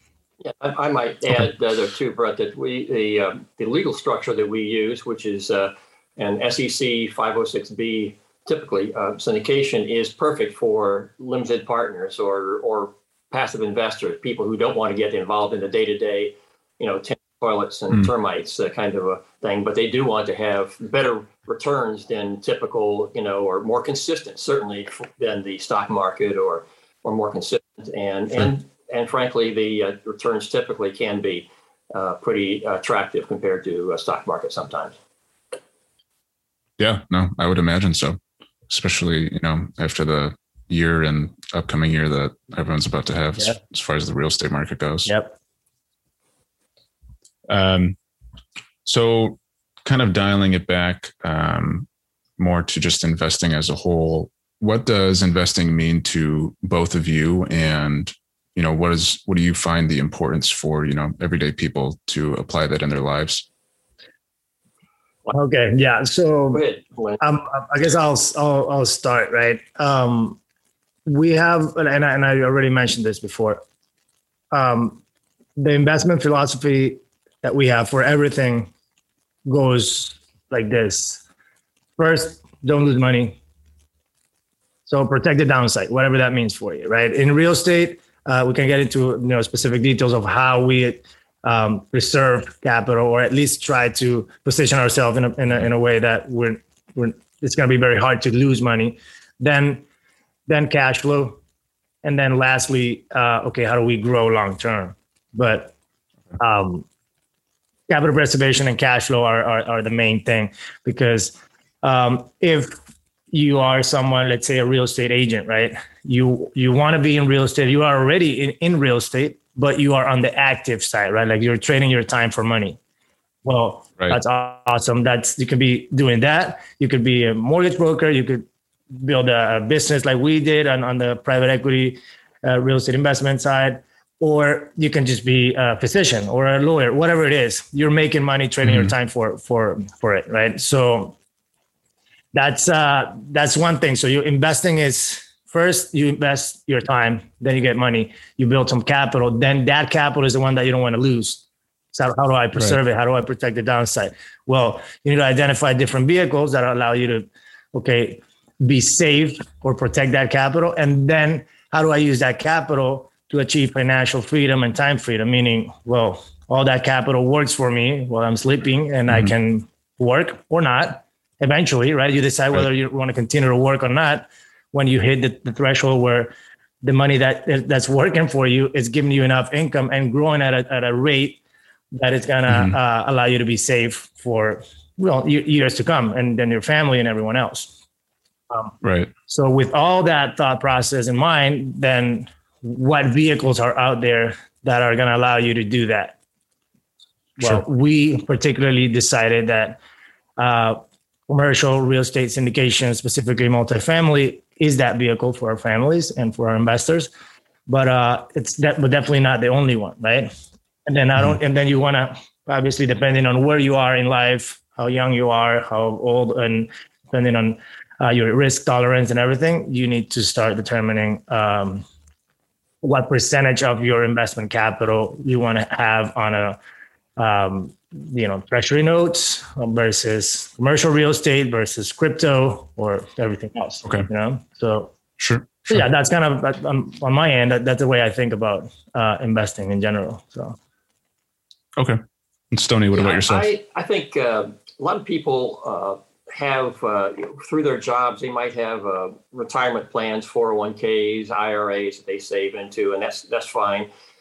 Yeah, I, I might add uh, there too, Brett, that we the uh, the legal structure that we use, which is uh, an SEC 506b typically uh, syndication is perfect for limited partners or or passive investors, people who don't want to get involved in the day to day, you know, toilets and mm. termites uh, kind of a thing, but they do want to have better returns than typical, you know, or more consistent, certainly than the stock market or or more consistent. And sure. and and frankly, the uh, returns typically can be uh, pretty attractive compared to a stock market sometimes. Yeah, no, I would imagine so especially you know after the year and upcoming year that everyone's about to have yep. as, as, far as the real estate market goes. Yep. Um, so kind of dialing it back um, more to just investing as a whole. What does investing mean to both of you, and you know what is what do you find the importance for you know everyday people to apply that in their lives? Okay, yeah. So um, I guess I'll, I'll I'll start right. Um, we have, and I, and I already mentioned this before. Um, the investment philosophy that we have for everything goes like this: first, don't lose money. So protect the downside, whatever that means for you, right? In real estate, uh, we can get into you know specific details of how we um, reserve capital or at least try to position ourselves in a, in a, in a way that we're, we're it's going to be very hard to lose money. Then then cash flow. And then lastly uh, okay how do we grow long term? But um, capital preservation and cash flow are, are, are the main thing because um, if you are someone let's say a real estate agent right? You you want to be in real estate. You are already in, in real estate but you are on the active side, right? Like you're trading your time for money. Well, right. that's awesome. That's you could be doing that. You could be a mortgage broker. You could build a, business like we did on, on the private equity uh, real estate investment side, or you can just be a physician or a lawyer, whatever it is. You're making money trading mm-hmm. your time for for for it, right? So that's uh that's one thing. So you investing is first you invest your time, then you get money, you build some capital, then that capital is the one that you don't want to lose. So how do I preserve right. it? How do I protect the downside? Well, you need to identify different vehicles that allow you to, okay, be safe or protect that capital. And then how do I use that capital to achieve financial freedom and time freedom? Meaning, well, all that capital works for me while I'm sleeping and mm-hmm. I can work or not eventually, right? You decide whether you want to continue to work or not when you hit the, the threshold where the money that that's working for you is giving you enough income and growing at a, at a rate that is going to mm-hmm. uh, allow you to be safe for well years to come and then your family and everyone else um, right so with all that thought process in mind then what vehicles are out there that are going to allow you to do that well sure. we particularly decided that uh, commercial real estate syndication specifically multifamily is that vehicle for our families and for our investors. But uh, it's that, but definitely not the only one, right? And then I don't, mm-hmm. and then you want to obviously depending on where you are in life, how young you are, how old, and depending on uh, your risk tolerance and everything, you need to start determining um, what percentage of your investment capital you want to have on a um, you know treasury notes versus commercial real estate versus crypto or everything else okay. you know? So sure, sure. yeah that's kind of on, on my end that, that's the way i think about uh, investing in general so. Okay. And stony what yeah, about yourself? I, I think uh, a lot of people uh, have uh, through their jobs they might have uh, retirement plans 401ks iras that they save into and that's that's fine.